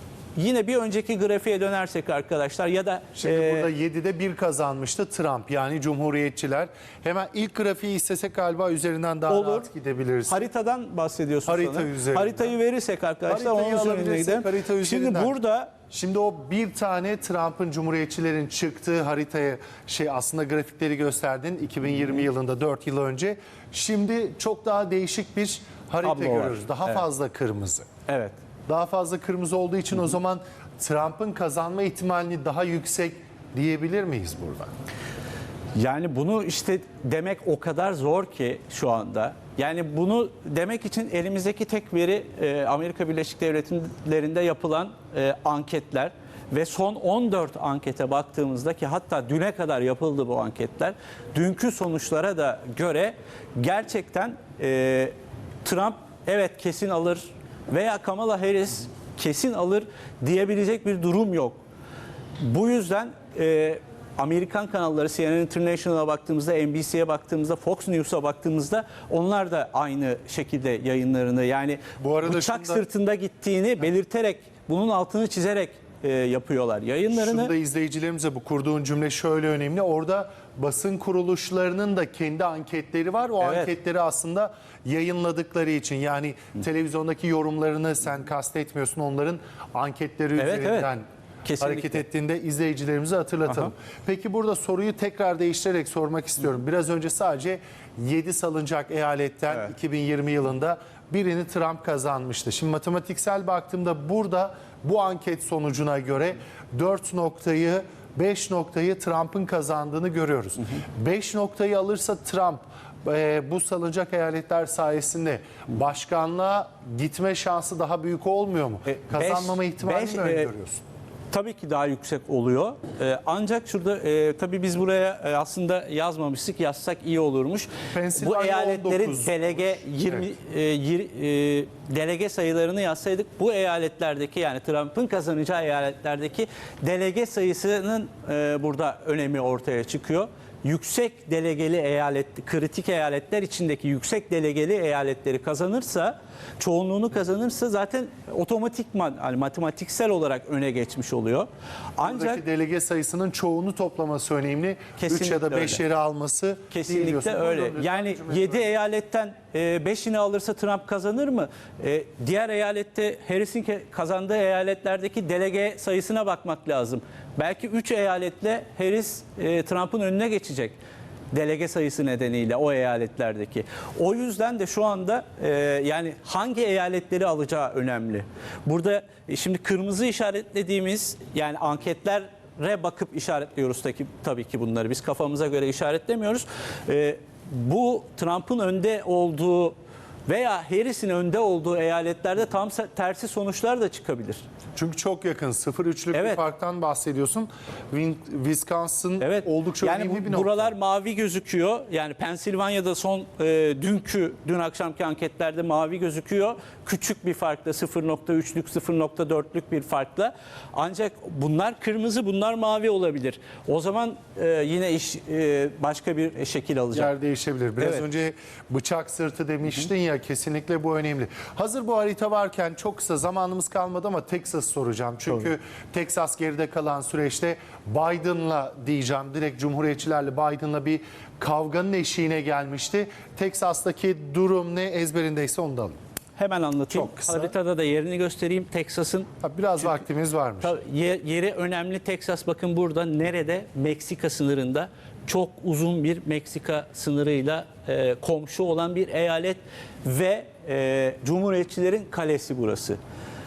yine bir önceki grafiğe dönersek arkadaşlar ya da Şimdi e, burada 7'de 1 kazanmıştı Trump yani Cumhuriyetçiler. Hemen ilk grafiği istesek galiba üzerinden daha Olur. rahat gidebiliriz. Haritadan bahsediyorsun Harita sanırım. üzerinden. Haritayı verirsek arkadaşlar Haritayı onun gidelim. harita Şimdi üzerinden. burada Şimdi o bir tane Trump'ın Cumhuriyetçilerin çıktığı haritaya şey aslında grafikleri gösterdin 2020 yılında 4 yıl önce. Şimdi çok daha değişik bir harita Tablo var. görüyoruz. Daha Evet. fazla kırmızı. evet Daha fazla kırmızı olduğu için o zaman Trump'ın kazanma ihtimalini daha yüksek diyebilir miyiz burada? yani bunu işte demek o kadar zor ki şu anda. Yani bunu demek için elimizdeki tek veri e, Amerika Birleşik Devletleri'nde yapılan e, anketler ve son 14 ankete baktığımızda ki hatta düne kadar yapıldı bu anketler. Dünkü sonuçlara da göre gerçekten e, Trump evet kesin alır veya Kamala Harris kesin alır diyebilecek bir durum yok. Bu yüzden e, Amerikan kanalları CNN International'a baktığımızda, NBC'ye baktığımızda, Fox News'a baktığımızda onlar da aynı şekilde yayınlarını yani Bu arada bıçak şunu da- sırtında gittiğini belirterek, bunun altını çizerek e, yapıyorlar yayınlarını. Şunu da izleyicilerimize bu kurduğun cümle şöyle önemli. Orada basın kuruluşlarının da kendi anketleri var. O Evet. anketleri aslında yayınladıkları için yani televizyondaki yorumlarını sen kastetmiyorsun onların anketleri Evet, üzerinden evet. Kesinlikle. hareket ettiğinde izleyicilerimize hatırlatalım. Peki burada soruyu tekrar değiştirerek sormak istiyorum. Biraz önce sadece 7 salınacak eyaletten Evet. 2020 yılında birini Trump kazanmıştı. Şimdi matematiksel baktığımda burada bu anket sonucuna göre 4 noktayı 5 noktayı Trump'ın kazandığını görüyoruz. 5 noktayı alırsa Trump e, bu salınacak eyaletler sayesinde başkanlığa gitme şansı daha büyük olmuyor mu? E, Kazanmama ihtimalini beş, mi e, öngörüyorsun? Tabii ki daha yüksek oluyor. Ee, ancak şurada e, tabii biz buraya e, aslında yazmamıştık. Yazsak iyi olurmuş. Bu eyaletlerin 19. delege 20 e, yir- e, delege sayılarını yazsaydık bu eyaletlerdeki yani Trump'ın kazanacağı eyaletlerdeki delege sayısının e, burada önemi ortaya çıkıyor. Yüksek delegeli eyalet, kritik eyaletler içindeki yüksek delegeli eyaletleri kazanırsa, çoğunluğunu kazanırsa zaten otomatikman, yani matematiksel olarak öne geçmiş oluyor. Ancak Buradaki delege sayısının çoğunu toplaması önemli. 3 ya da 5 öyle. yeri alması Kesinlikle öyle. Yani 7 eyaletten 5'ini alırsa Trump kazanır mı? E, Diğer eyalette Harris'in kazandığı eyaletlerdeki delege sayısına bakmak lazım. Belki 3 eyaletle Harris e, Trump'ın önüne geçecek. Delege sayısı nedeniyle o eyaletlerdeki. O yüzden de şu anda e, yani hangi eyaletleri alacağı önemli. Burada e, şimdi kırmızı işaretlediğimiz yani anketlere bakıp işaretliyoruz tabii, tabii ki bunları. Biz kafamıza göre işaretlemiyoruz. E, bu Trump'ın önde olduğu veya Harris'in önde olduğu eyaletlerde tam tersi sonuçlar da çıkabilir. Çünkü çok yakın 0-3'lük bir Evet. farktan bahsediyorsun. Wisconsin Evet. oldukça yani önemli bir nokta. buralar mavi gözüküyor. Yani Pensilvanya'da son e, dünkü dün akşamki anketlerde mavi gözüküyor. Küçük bir farkla 0.3'lük 0.4'lük bir farkla. Ancak bunlar kırmızı, bunlar mavi olabilir. O zaman e, yine iş e, başka bir şekil alacak. yer değişebilir. Biraz Evet. önce bıçak sırtı demiştin ya kesinlikle bu önemli. Hazır bu harita varken çok kısa zamanımız kalmadı ama Texas soracağım. Çünkü Texas geride kalan süreçte Biden'la diyeceğim direkt Cumhuriyetçilerle Biden'la bir kavganın eşiğine gelmişti. Texas'taki durum ne ezberindeyse onu da alın. Hemen anlatayım. Çok kısa. Haritada da yerini göstereyim. Teksas'ın Ha, Biraz vaktimiz varmış. Tabii ye- yeri önemli. Teksas bakın burada nerede? Meksika sınırında. Çok uzun bir Meksika sınırıyla e, komşu olan bir eyalet ve e, Cumhuriyetçilerin kalesi burası.